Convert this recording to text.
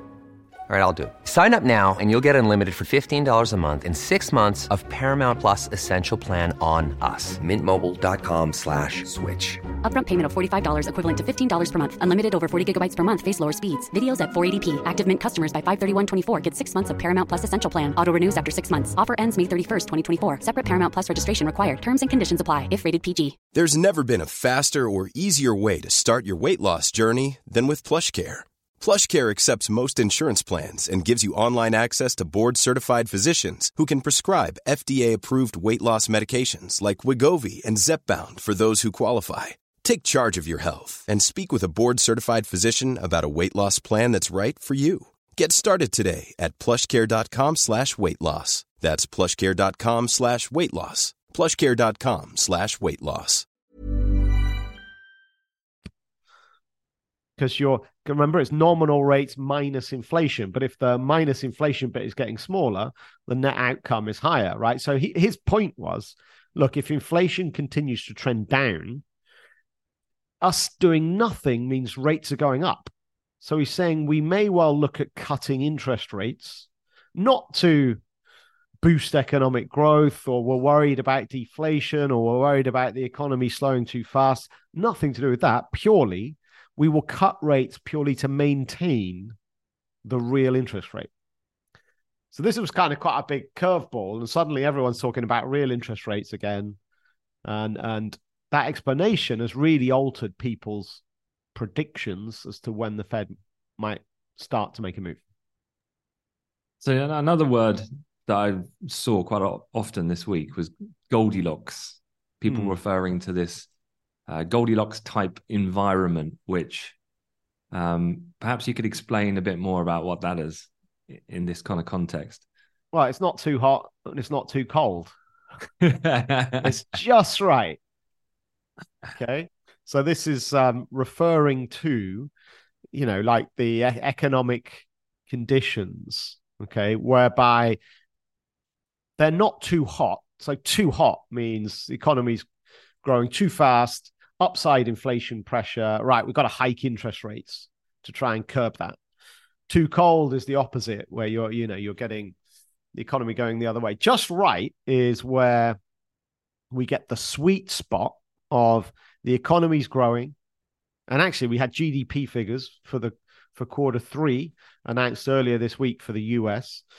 All right, I'll do it. Sign up now and you'll get unlimited for $15 a month in six months of Paramount Plus Essential Plan on us. Mintmobile.com slash switch. Upfront payment of $45 equivalent to $15 per month. Unlimited over 40 gigabytes per month. Face lower speeds. Videos at 480p. Active Mint customers by 531.24 get six months of Paramount Plus Essential Plan. Auto renews after six months. Offer ends May 31st, 2024. Separate Paramount Plus registration required. Terms and conditions apply if rated PG. There's never been a faster or easier way to start your weight loss journey than with PlushCare. PlushCare accepts most insurance plans and gives you online access to board-certified physicians who can prescribe FDA-approved weight loss medications like Wegovy and Zepbound for those who qualify. Take charge of your health and speak with a board-certified physician about a weight loss plan that's right for you. Get started today at plushcare.com slash weight loss. That's plushcare.com slash weight loss. plushcare.com slash weight loss. because you're remember it's nominal rates minus inflation but if the minus inflation bit is getting smaller the net outcome is higher right? So he, his point was look if inflation continues to trend down us doing nothing means rates are going up. So he's saying we may well look at cutting interest rates not to boost economic growth or we're worried about deflation or we're worried about the economy slowing too fast nothing to do with that purely we will cut rates purely to maintain the real interest rate. So this was kind of quite a big curveball, and suddenly everyone's talking about real interest rates again, and and that explanation has really altered people's predictions as to when the Fed might start to make a move. So another word that I saw quite often this week was Goldilocks. People hmm. referring to this uh, Goldilocks type environment, which um, perhaps you could explain a bit more about what that is in this kind of context. Well, it's not too hot and it's not too cold. it's just right. Okay. So this is um, referring to, you know, like the economic conditions, okay, whereby they're not too hot. So too hot means the economy's growing too fast upside inflation pressure. Right, we've got to hike interest rates to try and curb that. Too cold is the opposite, where you're, you know, you're getting the economy going the other way. Just right is where we get the sweet spot of the economy's growing. And actually, we had GDP figures for the for quarter three announced earlier this week for the US,